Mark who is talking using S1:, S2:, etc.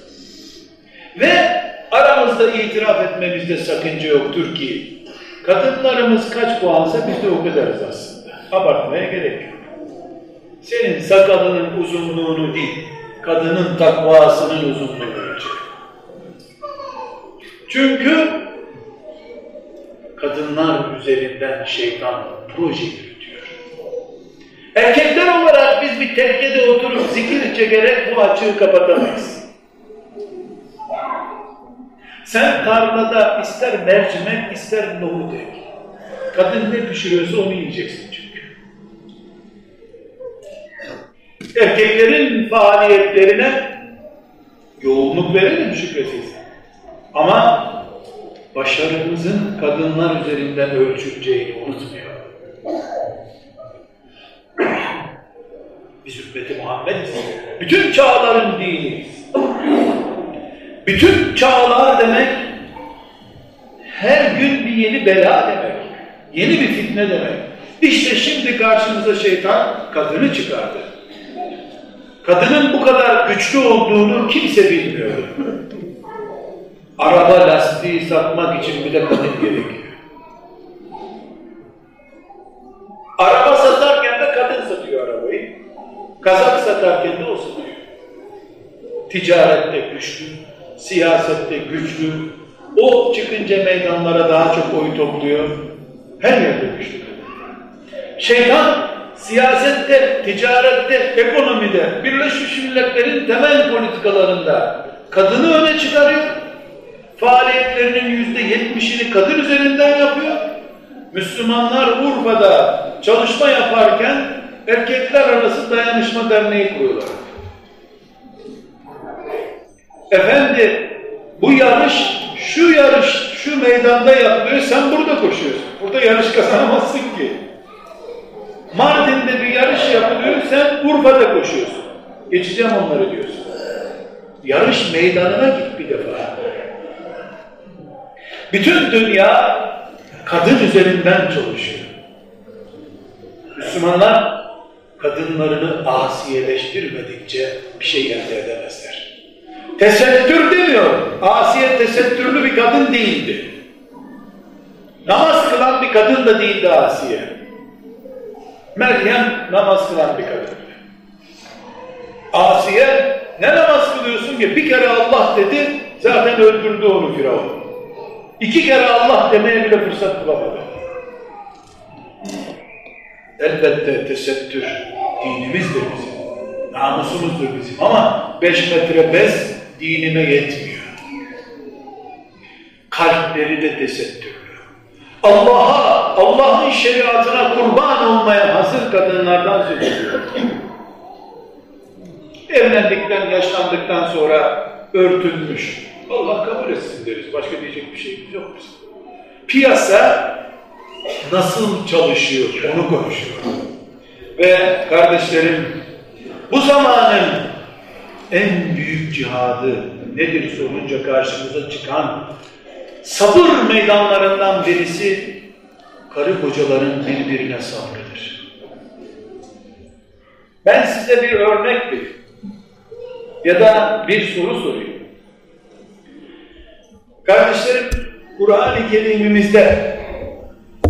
S1: Ve aramızda itiraf etmemizde sakınca yoktur ki kadınlarımız kaç puansa biz de o kadarız aslında. Abartmaya gerek yok. Senin sakalının uzunluğunu değil, kadının takvasının uzunluğunu ölçek. Çünkü kadınlar üzerinden şeytan proje yürütüyor. Erkekler olarak biz bir tekkede oturup zikir çekerek bu açığı kapatamayız. Sen tarlada ister mercimek ister nohut ek. Kadın ne pişiriyorsa onu yiyeceksin çünkü. Erkeklerin faaliyetlerine yoğunluk verelim şüphesiz. Ama başarımızın kadınlar üzerinden ölçüleceğini unutmayalım. Biz ümmeti Muhammed'iz. Bütün çağların diniyiz. Bütün çağlar demek her gün bir yeni bela demek. Yeni bir fitne demek. İşte şimdi karşımıza şeytan kadını çıkardı. Kadının bu kadar güçlü olduğunu kimse bilmiyor. Araba lastiği satmak için bile kadın gerekiyor. Araba satarken de kadın satıyor arabayı. Kazak satarken de o satıyor. Ticarette güçlü, siyasette güçlü. O çıkınca meydanlara daha çok oy topluyor. Her yerde güçlü. Şeytan siyasette, ticarette, ekonomide, Birleşmiş Milletler'in temel politikalarında kadını öne çıkarıyor. Faaliyetlerinin yüzde yetmişini kadın üzerinden yapıyor. Müslümanlar Urfa'da çalışma yaparken erkekler arası dayanışma derneği kuruyorlar. Efendi bu yarış, şu yarış, şu meydanda yapılıyor, sen burada koşuyorsun. Burada yarış kazanamazsın ki. Mardin'de bir yarış yapılıyor, sen Urfa'da koşuyorsun. Geçeceğim onları diyorsun. Yarış meydanına git bir defa. Bütün dünya kadın üzerinden çalışıyor. Müslümanlar kadınlarını asiyeleştirmedikçe bir şey elde edemezler. Tesettür demiyor. Asiye tesettürlü bir kadın değildi. Namaz kılan bir kadın da değildi Asiye. Meryem namaz kılan bir kadın. Asiye ne namaz kılıyorsun ki? Bir kere Allah dedi, zaten öldürdü onu Firavun. İki kere Allah demeye bile fırsat bulamadı. Elbette tesettür dinimizdir bizim. Namusumuzdur bizim. Ama beş metre bez dinime yetmiyor. Kalpleri de tesettürlü. Allah'a, Allah'ın şeriatına kurban olmaya hazır kadınlardan söz. Evlendikten, yaşlandıktan sonra örtülmüş. Allah kabul etsin deriz. Başka diyecek bir şeyimiz yok bizim. Piyasa nasıl çalışıyor onu konuşuyor. Ve kardeşlerim bu zamanın en büyük cihadı nedir sorunca karşımıza çıkan sabır meydanlarından birisi karı kocaların birbirine sabrıdır. Ben size bir örnek vereyim. Ya da bir soru sorayım. Kardeşlerim, Kur'an-ı Kerim'imizde